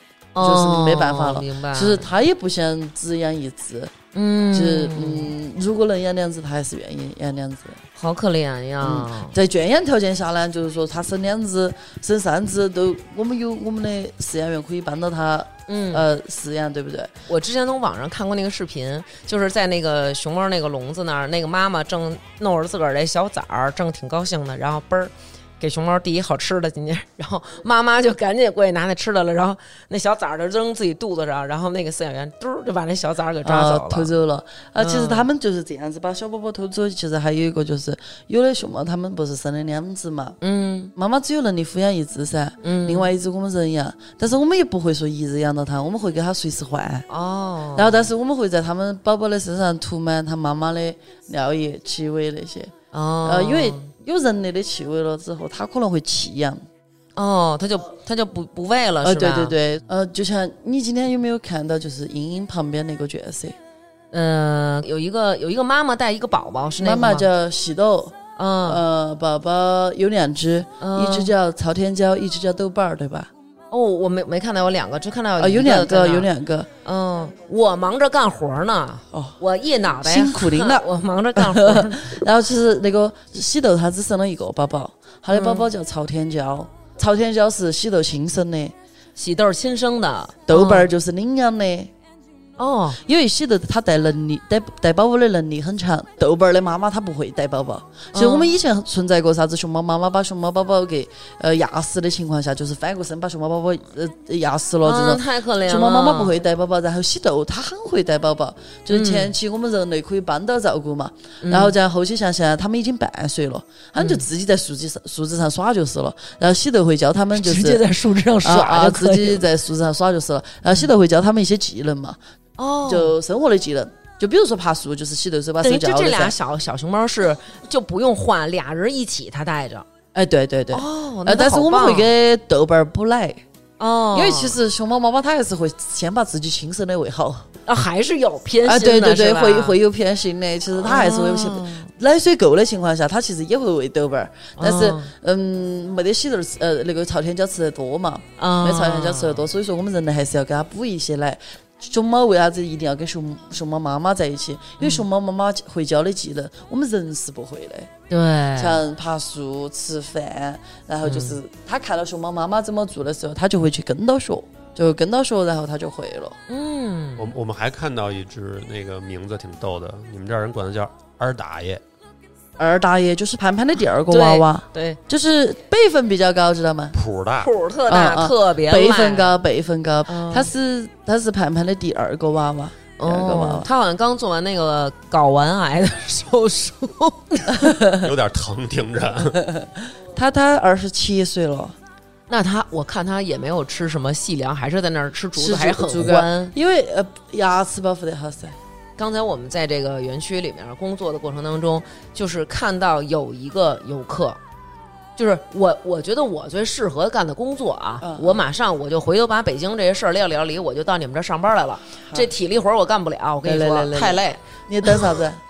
就是没办法了哦明白。其实他也不想只养一只，嗯，就是嗯，如果能养两只，他还是愿意养两只。好可怜呀。在圈养条件下呢，就是说他生两只、生三只都，我们有我们的饲养员可以帮到他，嗯呃，饲养，对不对？我之前从网上看过那个视频，就是在那个熊猫那个笼子那儿，那个妈妈正弄着自个儿那小崽儿，正挺高兴的，然后嘣儿给熊猫递一好吃的今天，然后妈妈就赶紧过去拿那吃的了，然后那小崽儿就扔自己肚子上，然后那个饲养员嘟儿就把那小崽儿给抓走啊了，偷走了啊！其实嗯他们就是这样子把小宝宝偷走。其实还有一个就是，有的熊猫它们不是生了两只嘛，嗯妈妈只有能力抚养一只噻，嗯，另外一只我们人养，但是我们也不会说一直养到它，我们会给它随时换。哦，然后，但是我们会在它们宝宝的身上涂满它妈妈的尿液、气味那些，哦，呃，因为有人类的气味了之后，它可能会弃养。哦，他就他就不不喂了，呃，哦是吧？对对，对，呃，就像你今天有没有看到，就是茵茵旁边那个角色，嗯、有一个有一个妈妈带一个宝宝，是那妈个妈吗叫喜豆，嗯呃，宝宝有两只，嗯，一只叫朝天椒，一只叫豆瓣儿，对吧？哦，我没没看到有两个，只看到啊，有哦一两在个，那儿有两个，嗯，我忙着干活呢，哦我一脑袋辛苦您了 我忙着干活 呢，然后就是那个喜豆，它只生了一个宝宝，它的宝嗯宝叫朝天椒，朝天椒是喜豆亲生的，喜豆儿亲生的豆瓣儿就是领养的。哦，哦因为喜豆它带能力带带宝宝的能力很强，豆瓣儿的妈妈她不会带宝宝，所以我们以前存在过啥子熊猫妈妈把熊猫宝宝给呃压死的情况下，就是翻过身把熊猫宝宝呃压死了这嗯，种。太可怜了，熊猫妈妈不会带宝宝，然后喜豆它很会带宝宝，就是前期我们人类可以帮到照顾嘛，嗯，然后在后期像现在他们已经半岁了，他们就嗯自己在树枝上树枝上耍就是了，然后喜豆会教他们就是直接在树枝上啊耍啊就自可以己了在树枝上耍就是了，然后喜豆会教他们一些技能嘛，哦，就生活的技能。就比如说爬树，就是洗头手把手等于教就了这俩噻。小小熊猫是就不用换，俩人一起他带着哎，对对对。哦，那呃，但是好我们会棒给豆瓣儿补奶，哦，因为其实熊猫妈妈它还是会先把自己亲生的喂好。啊还是有偏啊，心对的对对，是吧哦会会有偏心的。其实它还是会有些奶水够的情况下，它其实也会喂豆瓣儿，但是哦嗯，没得洗头吃呃那个朝天椒吃得多嘛，啊，没朝天椒吃得多，所以说我们人类还是要给它补一些奶。熊猫为啥子一定要跟熊熊猫妈妈在一起？嗯因为熊猫妈妈会教的技能，我们人是不会的。对，像爬树、吃饭，然后就是他看到熊猫妈妈怎么做的时候，他就会去跟到学，就跟到学，然后他就会了。嗯，我们我们还看到一只那个名字挺逗的，你们这儿人管它叫二打爷，二大爷就是盘盘的第二个娃娃，对，就是辈分比较高，知道吗？谱大，谱儿特嗯大，嗯特别辈赖分高，辈分高哦，他是他是盘盘的第二个娃娃，第二个娃哦娃，。他好像刚做完那个睾丸癌的手术， 有点疼，听着。他他二十七岁了，那他我看他也没有吃什么细粮，还是在那儿吃竹吃子，竹还是竹很竿欢。因为呃牙齿保护得好噻。刚才我们在这个园区里面工作的过程当中，就是看到有一个游客。就是我，我觉得我最适合干的工作啊，嗯我马上我就回头把北京这些事儿料理料理，我就到你们这儿上班来了。这体力活儿我干不了，我跟你嗯来说来来来太累。你等啥 子？